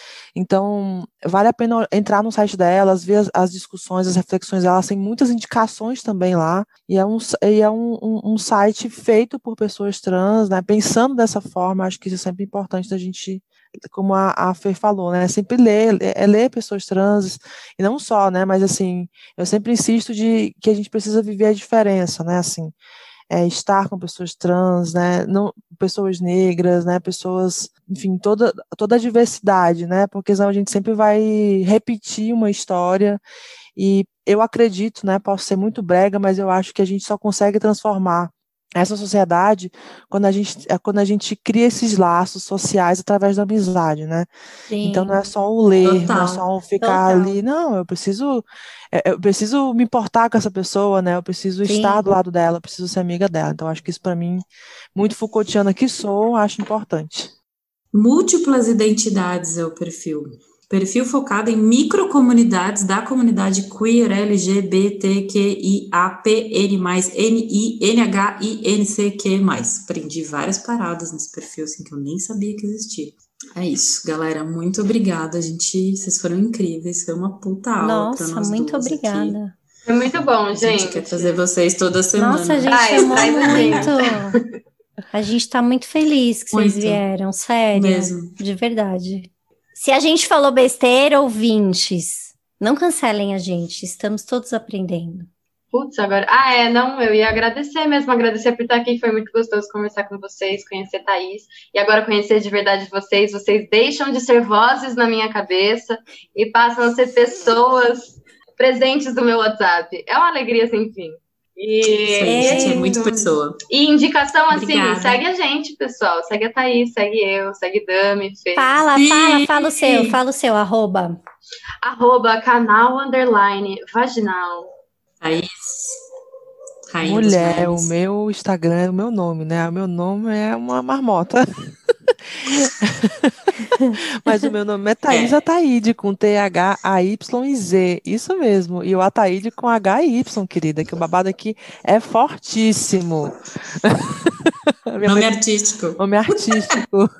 Então, vale a pena entrar no site delas, ver as, as discussões, as reflexões, elas têm muitas indicações também lá, e é um, e é um, um, um site feito por pessoas trans, né, pensando dessa forma, acho que isso é sempre importante da gente como a, a Fer falou, né, sempre ler, é ler pessoas trans, e não só, né, mas assim, eu sempre insisto de que a gente precisa viver a diferença, né, assim, é, estar com pessoas trans, né, não, pessoas negras, né, pessoas, enfim, toda, toda a diversidade, né, porque senão a gente sempre vai repetir uma história. E eu acredito, né, posso ser muito brega, mas eu acho que a gente só consegue transformar essa sociedade quando a gente é quando a gente cria esses laços sociais através da amizade, né? Sim. Então não é só o ler, Total. não é só o ficar Total. ali, não, eu preciso é, eu preciso me importar com essa pessoa, né? Eu preciso Sim. estar do lado dela, eu preciso ser amiga dela. Então acho que isso para mim, muito Foucaultiana que sou, acho importante. Múltiplas identidades é o perfil. Perfil focado em microcomunidades da comunidade queer LGBTQIAPN+, NI, NCQ+. Aprendi várias paradas nesse perfil, assim, que eu nem sabia que existia. É isso, galera. Muito obrigada, gente. Vocês foram incríveis. Foi uma puta aula Nossa, pra nós muito obrigada. Aqui. Foi muito bom, gente. A gente quer trazer vocês toda semana. Nossa, a gente Ai, amou muito. A gente tá muito feliz que muito. vocês vieram, sério. Mesmo. De verdade. Se a gente falou besteira, ouvintes, não cancelem a gente, estamos todos aprendendo. Putz, agora. Ah, é, não, eu ia agradecer mesmo, agradecer por estar aqui. Foi muito gostoso conversar com vocês, conhecer Thaís e agora conhecer de verdade vocês. Vocês deixam de ser vozes na minha cabeça e passam a ser pessoas presentes do meu WhatsApp. É uma alegria sem fim. E, Sim, é muito pessoa. E indicação assim, Obrigada. segue a gente, pessoal. Segue a Thaís, segue eu, segue Dami, Fê. Fala, Sim. fala, fala o seu, fala o seu, arroba. Arroba canal underline vaginal. Thaís. Rainha Mulher, o meu Instagram é o meu nome, né? O meu nome é uma marmota. Mas o meu nome é Thaís é. Ataíde, com T-H-A-Y-Z. Isso mesmo. E o Ataíde com H-Y, querida, que o babado aqui é fortíssimo. nome artístico. Nome artístico.